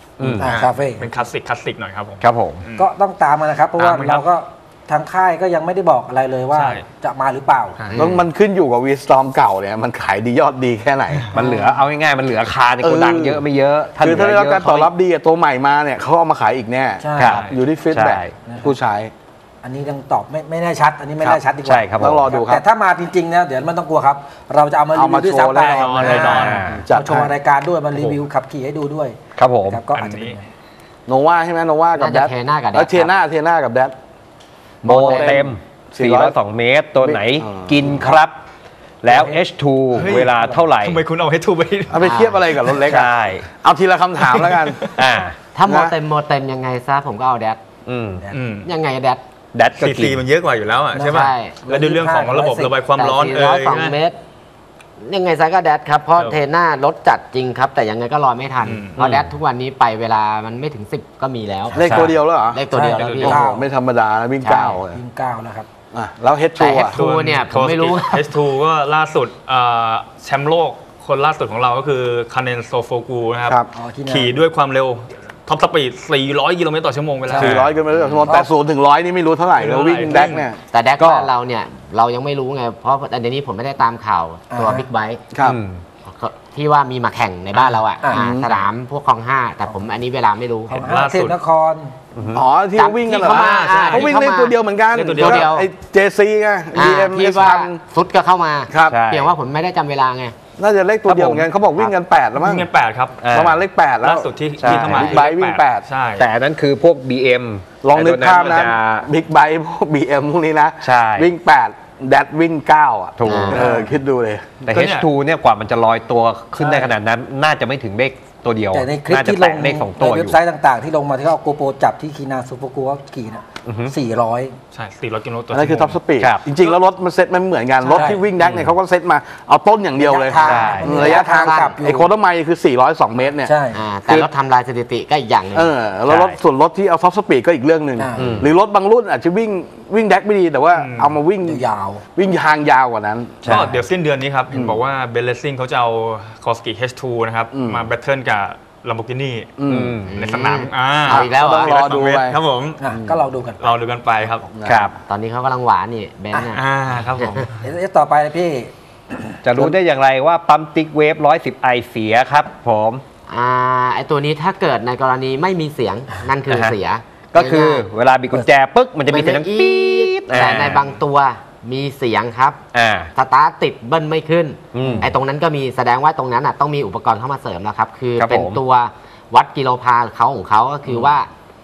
อืม อ่าคาเฟ่ เป็นคลาสสิกคลาสสิกหน่อยครับผม ครับผมก็ต้องตามมานะครับ เพราะว่าตามมาครับเราก็ทางค่ายก็ยังไม่ได้บอกอะไรเลยว่า ใช่ จะมาหรือเปล่าแล้วมันขึ้นอยู่กับวีสตอมเก่าเนี่ยมันขายดียอดดีแค่ไหน มันเหลือเอาง่ายๆมันเหลือคาในโกดังเออเยอะไม่เยอะคือถ้าได้รับเหลืการตอบรับดีอะตัวใหม่มาเนี่ยเขาเอามาขายอีกแน่ใช่ ครับอยู่ที่ฟีดแบ็ใช่ ผู้ใช้ อันนี้ยังตอบไม่ไม่แน่ชัด อันนี้ไม่ครับแน่ชัดดีกว่าใช่ครับผมต้องรอดูครับแต่ถ้ามาจริงๆนะเดี๋ยวมันต้องกลัวครับ เราจะเอามารีเอาวิมาวด้วยโชว์ซ้ำไปแน่นอนแน่นอนอ่าจัดมาโชว์ให้รายการด้วยมารีวิวขับขี่ให้ดูด้วย ครับผมนะครับก็อาจจะเป็นอันนี้อย่างนั้นโนวาใช่ไหมโนวากับน่าแดจะดเทน่ากับแดดแล้วเทน่าเทน่ากับแดดโมเต็ม400 402เมตร ตัวไหนอ่ากินครับ แล้ว H2 ฮ้ยเวลาเท่าไหร่ทำไมคุณเอา H2 ไปเอาไปเทียบอะไรกับรถเล็กใช่อะเอาทีละคำถามแล้วกันอ่าถ้าโมนะเต็มโมเต็มยังไงซะผมก็เอาแดดอืมอืมยังไงแดด แดดก็ซีกิซีนมันเยอะกว่าอยู่แล้วอะใช่ป่ะใช่แล้วด้วยเรื่องของระบบระบายความร้อนแต่เอ่400ยสองเมตรยังไงซะก็แดดครับ เพราะครับเทน่ารถจัดจริงครับ แต่ยังไงก็รอไม่ทันอืมเพราะแดดทุกวันนี้ไปเวลามันไม่ถึง 10 ก็มีแล้ว เลขตัวเดียวแล้วเหรอเลขตัวเดียวแล้วพี่โอ้โหไม่ธรรมดานะวิ่งเก้าเลยยิงเก้าแล้วครับอะแล้วเฮดแต่ทูอะ H2 เนี่ยผมไม่รู้เอสทูก็ล่าสุดเอ่อแชมป์โลกคนล่าสุดของเราก็คือคาเนนโซโฟกูนะครับครับอ๋อที่นั่นขี่ด้วยความเร็ว ท็อปสปีด 400 กิโลเมตรต่อชั่วโมงไปแล้ว สี่ร้อยกันไปเลยแต่ศูนย์ถึงร้อยนี่ไม่รู้เท่าไหร่แล้ววิ่งแดกเนี่ย แต่แดกก็ บ้านเราเนี่ยเรายังไม่รู้ไง เพราะเดี๋ยวนี้ผมไม่ได้ตามข่าวตัวอ่าฮะบิ๊กไบค์ครับ อืม ที่ว่ามีมาแข่งในบ้านเราอะอ่า อ่าสนามพวกคลองห้าแต่ผมอันนี้เวลาไม่รู้ ของล่าสุด เทพนคร อ๋อที่จำวิ่งกันเหรอที่เขามาใช่อ่าเขาวิ่งที่เล่นเขามาตัวเดียวเหมือนกันเล่นตัวเดียวเดียวไอ้เจซีไงอ่า GM ที่ S ว่าพัน ซุดก็เข้ามาครับ ใช่ เพียงว่าผมไม่ได้จำเวลาไง น่าจะเลขตัวเดียวเหมือนกันเขาบอกวิ่งกันแปดแล้วมั้งวิ่งกันแปดครับอ่าประมาณเลขแปดแล้วล่าสุดที่ใช่ที่เข้ามาบิ๊กไบค์วิ่งแปดใช่แต่อันนั้นคือพวก BM ลองนึกภาพไอ้ตัวนะมัจบิ๊กไบค์พวกบีเอ็มพวกนี้นะใช่วิ่งแปดแดดวิ่งเก้าอะถูกเออคิดดูเลย แต่ก็เนี่ย H2 เนี่ยกว่ามันจะลอยตัวขึ้นได้ขนาดนั้น น่าจะไม่ถึงเลขตัวเดียวแต่ในคลิปน่าจะที่ลแตะงเลขสองในตัวอเว็บยู่ไซต์ต่างๆ ที่ลงมาที่เขาเอาโกโปรจับที่คีนาซูโปกัวกี่น่ะอือฮึสี่ร้อยใช่400กิโลเมตรต่ออันนั้นคือท็อปสชั่วโมงปีดครับจริงๆ แล้วรถมันเซ็ตมันเหมือนกัน รถที่วิ่งแดกเนี่ยเขาก็เซ็ตมาเอาต้นอย่างเดียวเลย ระยะทางอืมระยะทางกลับอยู่ไอ้โคตรไมล์คือ 402 เมตรเนี่ย ใช่ อ่าแต่รถทำลายสถิติก็อีกอย่างหนึ่งเออแล้วรถใช่ ส่วนรถที่เอาท็อปสปีดก็อีกเรื่องหนึ่งอ่าหรือรถบางรุ่นอาจจะวิ่งวิ่งแดกไม่ดีแต่ว่าเอามาวิ่งยาว วิ่งทางยาวกว่านั้น ก็เดี๋ยวสิ้นเดือนนี้ครับ เห็นบอกว่าเบลเลสซิ่งเขาจะเอาคอสกิ H2 นะครับอืมมาแบทเทิลกับ Lamborghini อืมอืม ในสนามอ่าเอาอีกแล้วเหรอ ต้องรอดูไป ครับผมอะก็เราดูกันเราดูกันไปครับครับ ตอนนี้เขากำลังหวานนี่เบนซ์เนี่ย อ่าครับผมเอสต่อไปเลยพี่ จะรู้ได้อย่างไรว่าปั๊มติ๊กเวฟ110ไอเสียครับผม อ่าไอตัวนี้ถ้าเกิดในกรณีไม่มีเสียงนั่นคืออ่าฮะ เสียก็คือเวลาบิดกุญแจปึ๊กมันจะมีนเสียงดังอีปี๊ดแต่ในบางตัว มีเสียงครับอ่า สตาร์ทติดเบิ้ลไม่ขึ้นอืมไอตรงนั้นก็มีแสดงว่าตรงนั้นอะต้องมีอุปกรณ์เข้ามาเสริมแล้วครับ คือครับเป็นผม ตัววัดกิโลพาเขาของเขาก็คือว่า